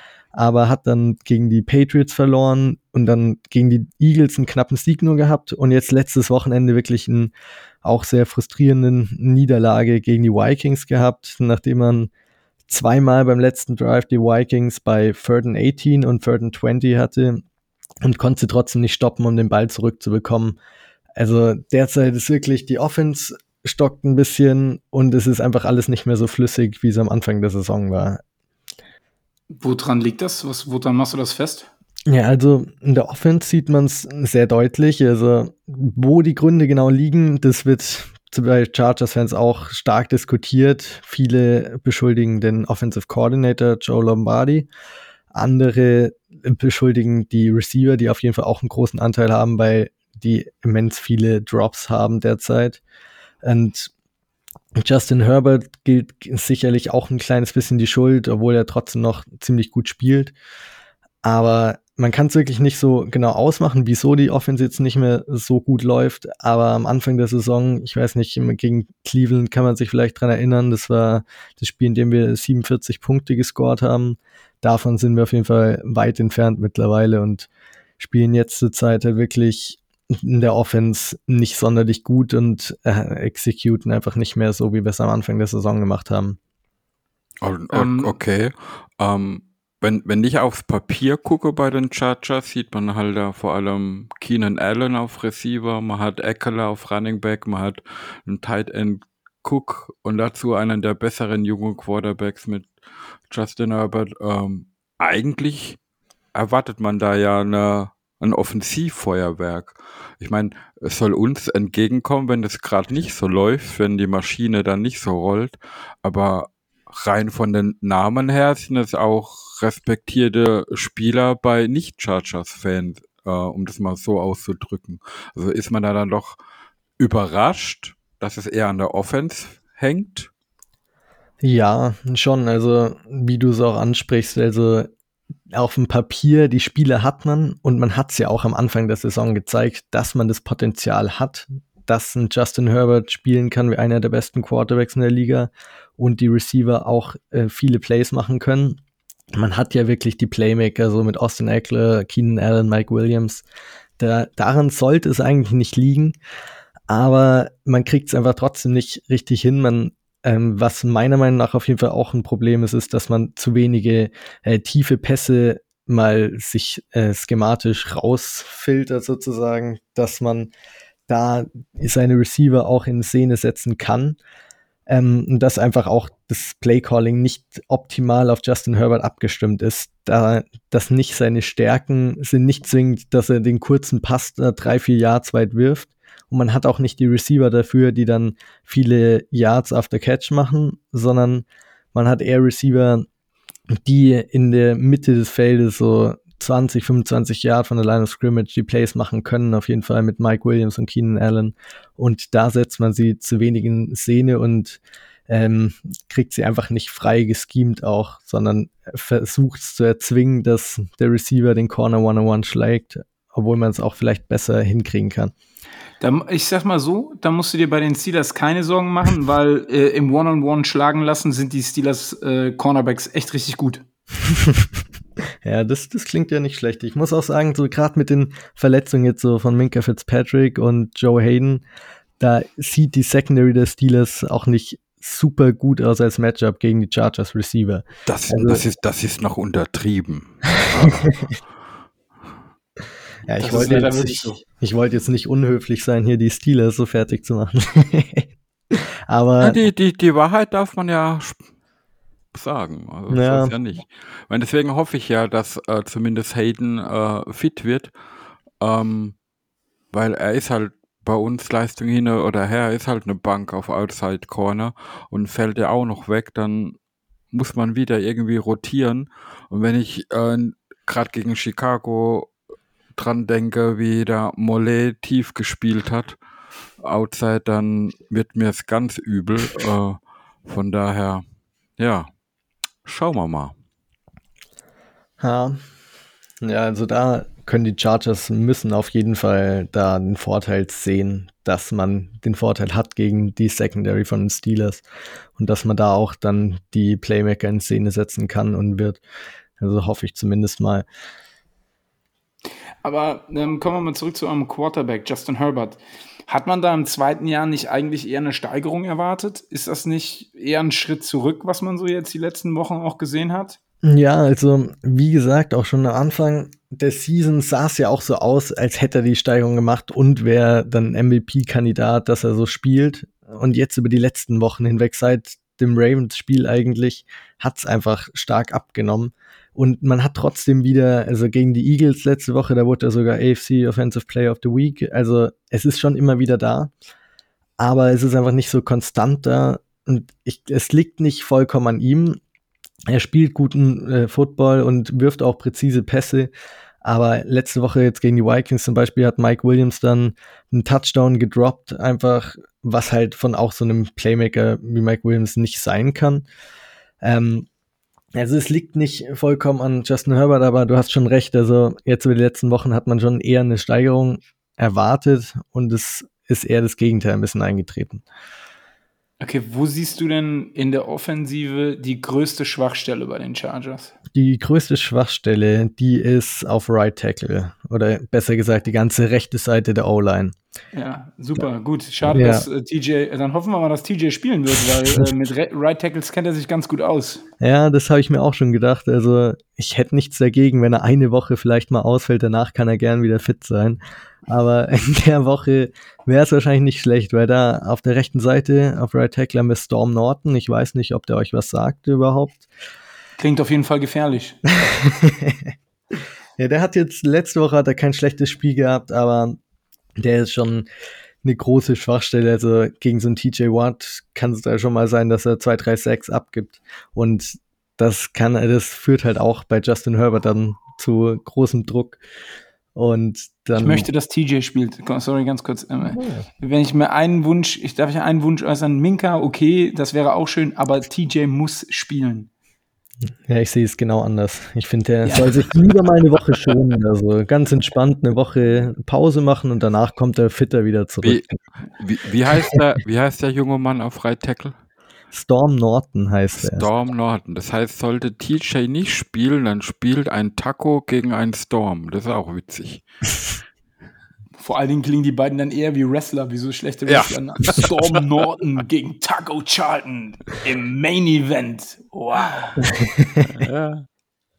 Aber hat dann gegen die Patriots verloren und dann gegen die Eagles einen knappen Sieg nur gehabt und jetzt letztes Wochenende wirklich einen auch sehr frustrierenden Niederlage gegen die Vikings gehabt, nachdem man zweimal beim letzten Drive die Vikings bei Third and 18 und Third and 20 hatte und konnte sie trotzdem nicht stoppen, um den Ball zurückzubekommen. Also derzeit ist wirklich die Offense stockt ein bisschen und es ist einfach alles nicht mehr so flüssig, wie es am Anfang der Saison war. Woran liegt das? Was, woran machst du das fest? Ja, also in der Offense sieht man es sehr deutlich. Also wo die Gründe genau liegen, das wird bei Chargers-Fans auch stark diskutiert. Viele beschuldigen den Offensive Coordinator Joe Lombardi. Andere beschuldigen die Receiver, die auf jeden Fall auch einen großen Anteil haben, weil die immens viele Drops haben derzeit. Und Justin Herbert gilt sicherlich auch ein kleines bisschen die Schuld, obwohl er trotzdem noch ziemlich gut spielt. Aber man kann es wirklich nicht so genau ausmachen, wieso die Offense jetzt nicht mehr so gut läuft. Aber am Anfang der Saison, ich weiß nicht, gegen Cleveland kann man sich vielleicht dran erinnern, das war das Spiel, in dem wir 47 Punkte gescored haben. Davon sind wir auf jeden Fall weit entfernt mittlerweile und spielen jetzt zur Zeit halt wirklich in der Offense nicht sonderlich gut und äh, executen einfach nicht mehr so, wie wir es am Anfang der Saison gemacht haben. Ähm, okay. Ähm, wenn, wenn ich aufs Papier gucke bei den Chargers, sieht man halt da vor allem Keenan Allen auf Receiver, man hat Eckler auf Running Back, man hat einen Tight End Cook und dazu einen der besseren jungen Quarterbacks mit Justin Herbert. Ähm, eigentlich erwartet man da ja eine, ein Offensivfeuerwerk. Ich meine, es soll uns entgegenkommen, wenn es gerade nicht so läuft, wenn die Maschine dann nicht so rollt. Aber rein von den Namen her sind es auch respektierte Spieler bei Nicht-Chargers-Fans, äh, um das mal so auszudrücken. Also ist man da dann doch überrascht, dass es eher an der Offense hängt? Ja, schon. Also, wie du es auch ansprichst, also auf dem Papier, die Spiele hat man und man hat es ja auch am Anfang der Saison gezeigt, dass man das Potenzial hat, dass ein Justin Herbert spielen kann wie einer der besten Quarterbacks in der Liga und die Receiver auch äh, viele Plays machen können. Man hat ja wirklich die Playmaker, so mit Austin Eckler, Keenan Allen, Mike Williams. Da, daran sollte es eigentlich nicht liegen, aber man kriegt es einfach trotzdem nicht richtig hin. Man ähm, was meiner Meinung nach auf jeden Fall auch ein Problem ist, ist, dass man zu wenige äh, tiefe Pässe mal sich äh, schematisch rausfiltert sozusagen, dass man da seine Receiver auch in Szene setzen kann. Ähm, dass einfach auch das Playcalling nicht optimal auf Justin Herbert abgestimmt ist. Da das nicht seine Stärken sind nicht zwingend, dass er den kurzen Pass drei, vier Yards weit wirft. Und man hat auch nicht die Receiver dafür, die dann viele Yards after Catch machen, sondern man hat eher Receiver, die in der Mitte des Feldes so 20, 25 Jahre von der Line of Scrimmage die Plays machen können, auf jeden Fall mit Mike Williams und Keenan Allen. Und da setzt man sie zu wenigen Szene und ähm, kriegt sie einfach nicht frei geschemt auch, sondern versucht es zu erzwingen, dass der Receiver den Corner One-on-One schlägt, obwohl man es auch vielleicht besser hinkriegen kann. Da, ich sag mal so, da musst du dir bei den Steelers keine Sorgen machen, weil äh, im One-on-One schlagen lassen sind die Steelers äh, Cornerbacks echt richtig gut. ja, das, das klingt ja nicht schlecht. Ich muss auch sagen, so gerade mit den Verletzungen jetzt so von Minka Fitzpatrick und Joe Hayden, da sieht die Secondary der Steelers auch nicht super gut aus als Matchup gegen die Chargers Receiver. Das, also, das, ist, das ist noch untertrieben. ja, ich wollte, jetzt nicht, so. ich wollte jetzt nicht unhöflich sein, hier die Steelers so fertig zu machen. Aber ja, die, die, die Wahrheit darf man ja sagen. Also ja. ja nicht. Und deswegen hoffe ich ja, dass äh, zumindest Hayden äh, fit wird, ähm, weil er ist halt bei uns Leistung hin oder her, ist halt eine Bank auf Outside Corner und fällt er auch noch weg, dann muss man wieder irgendwie rotieren. Und wenn ich äh, gerade gegen Chicago dran denke, wie der Mollet tief gespielt hat, Outside, dann wird mir es ganz übel. Äh, von daher, ja, schauen wir mal. Ja. ja, also da können die Chargers müssen auf jeden Fall da den Vorteil sehen, dass man den Vorteil hat gegen die Secondary von den Steelers und dass man da auch dann die Playmaker in Szene setzen kann und wird. Also hoffe ich zumindest mal. Aber ähm, kommen wir mal zurück zu eurem Quarterback, Justin Herbert. Hat man da im zweiten Jahr nicht eigentlich eher eine Steigerung erwartet? Ist das nicht eher ein Schritt zurück, was man so jetzt die letzten Wochen auch gesehen hat? Ja, also wie gesagt, auch schon am Anfang der Season sah es ja auch so aus, als hätte er die Steigerung gemacht und wäre dann MVP-Kandidat, dass er so spielt. Und jetzt über die letzten Wochen hinweg, seit dem Ravens-Spiel eigentlich, hat es einfach stark abgenommen. Und man hat trotzdem wieder, also gegen die Eagles letzte Woche, da wurde er sogar AFC Offensive Player of the Week. Also es ist schon immer wieder da. Aber es ist einfach nicht so konstant da. Und ich, es liegt nicht vollkommen an ihm. Er spielt guten äh, Football und wirft auch präzise Pässe. Aber letzte Woche jetzt gegen die Vikings zum Beispiel hat Mike Williams dann einen Touchdown gedroppt, einfach was halt von auch so einem Playmaker wie Mike Williams nicht sein kann. Ähm, also es liegt nicht vollkommen an Justin Herbert, aber du hast schon recht. Also jetzt über die letzten Wochen hat man schon eher eine Steigerung erwartet und es ist eher das Gegenteil ein bisschen eingetreten. Okay, wo siehst du denn in der Offensive die größte Schwachstelle bei den Chargers? Die größte Schwachstelle, die ist auf Right Tackle. Oder besser gesagt, die ganze rechte Seite der O-Line. Ja, super, gut. Schade, ja. dass äh, TJ, dann hoffen wir mal, dass TJ spielen wird, weil äh, mit Re Right Tackles kennt er sich ganz gut aus. Ja, das habe ich mir auch schon gedacht. Also, ich hätte nichts dagegen, wenn er eine Woche vielleicht mal ausfällt. Danach kann er gern wieder fit sein. Aber in der Woche wäre es wahrscheinlich nicht schlecht, weil da auf der rechten Seite auf Right Tackle haben wir Storm Norton. Ich weiß nicht, ob der euch was sagt überhaupt. Klingt auf jeden Fall gefährlich. ja, der hat jetzt letzte Woche hat er kein schlechtes Spiel gehabt, aber der ist schon eine große Schwachstelle. Also gegen so einen TJ Watt kann es da schon mal sein, dass er 2, 3, 6 abgibt. Und das kann, das führt halt auch bei Justin Herbert dann zu großem Druck. Und dann. Ich möchte, dass TJ spielt. Sorry, ganz kurz. Oh. Wenn ich mir einen Wunsch, ich darf ja einen Wunsch äußern, Minka, okay, das wäre auch schön, aber TJ muss spielen. Ja, ich sehe es genau anders. Ich finde, der ja. soll sich lieber mal eine Woche schonen. Also ganz entspannt eine Woche Pause machen und danach kommt er fitter wieder zurück. Wie, wie, wie heißt, der, wie heißt der junge Mann auf Right Tackle? Storm Norton heißt er. Storm Norton. Das heißt, sollte TJ nicht spielen, dann spielt ein Taco gegen einen Storm. Das ist auch witzig. Vor allen Dingen klingen die beiden dann eher wie Wrestler, wie so schlechte Wrestler. Ja. Storm Norton gegen Taco Charlton im Main Event. Wow. ja.